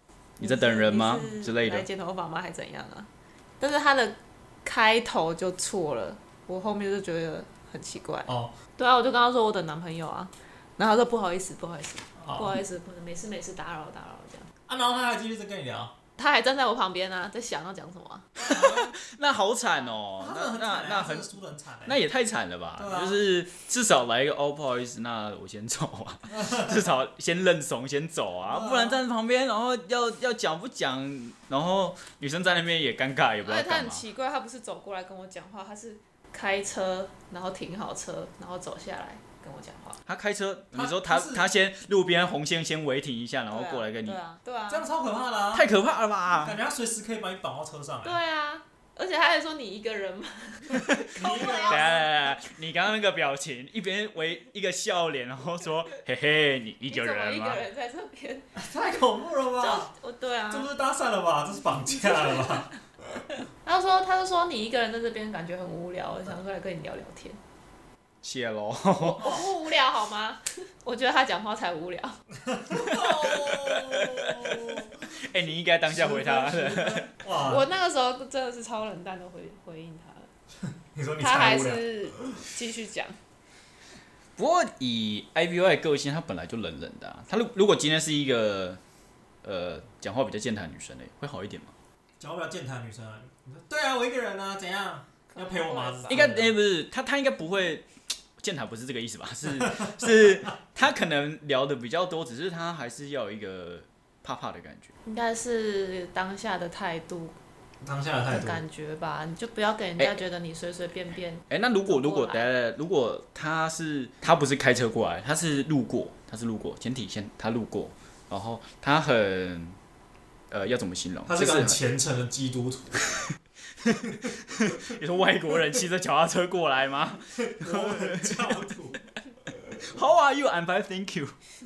你在等人吗你是之类来的？剪头发吗？还怎样啊？但是他的开头就错了，我后面就觉得很奇怪。 哦，对啊，我就跟他说我等男朋友啊，然后他说不好意思，不好意思，哦不好好意思，不好意思没事没事，打扰打扰这样。啊，然后他还继续在跟你聊，他还站在我旁边呢、啊，在想要讲什么啊、那好惨哦，他真的那那那很惨欸他真很的输的很惨欸那也太惨了吧？对啊就是至少来一个哦，不好意思，那我先走啊，至少先认怂先走啊，对啊不然站在旁边，然后要要讲不讲，然后女生在那边也尴尬，也不知道而且哎他干很嘛。奇怪，他不是走过来跟我讲话，他是开车，然后停好车，然后走下来跟我讲话。他开车，他你说他他是他先路边红线先违停一下，然后对啊过来跟你对，啊，对啊，这样超可怕的啊，太可怕了 吧？感觉他随时可以把你绑到车上哎对来。啊，而且他还说你一个人吗？你一个等一下，人等一下，等一下你刚刚那个表情，一边为一个笑脸，然后说：“嘿嘿，你一你个怎么人一吗个人在这 边？ 太恐怖了吧？就我对啊这，不是搭讪了吧？这是绑架 了吧？他就说他就说你一个人在这边感觉很无聊，我想出来跟你聊聊天。？”谢喽。我哦我不无聊好吗？ 我觉得他讲话才无聊。 哎、你应该当下回他。十分对十分哇，我那个时候真的是超冷淡的回回应他了，你说你他太还无聊，是继续讲。不过以 I V Y 个性，他本来就冷冷的、啊。他如如果今天是一个呃讲话比较健谈的女生呢，会好一点吗？讲话比较健谈的女生啊，你说对啊，我一个人啊，怎样？要陪我可吗能会吧应该哎、不是，他他应该不会。健谈不是这个意思吧？ 是是，他可能聊的比较多，只是他还是要有一个怕怕的感觉。 应该是当下的态度当下的态的度。哎感觉吧，你就不要给人家觉得你随随便 便。哎、那如果走如过果来等下等下如果他是他不是开车过来，他是路过，他是路过，前提先他路过，然后他很呃要怎么形容？他就是个是很很虔诚的基督徒， 你说外国人骑着脚踏车过来吗我很教徒， ？How are you? I'm fine, thank you。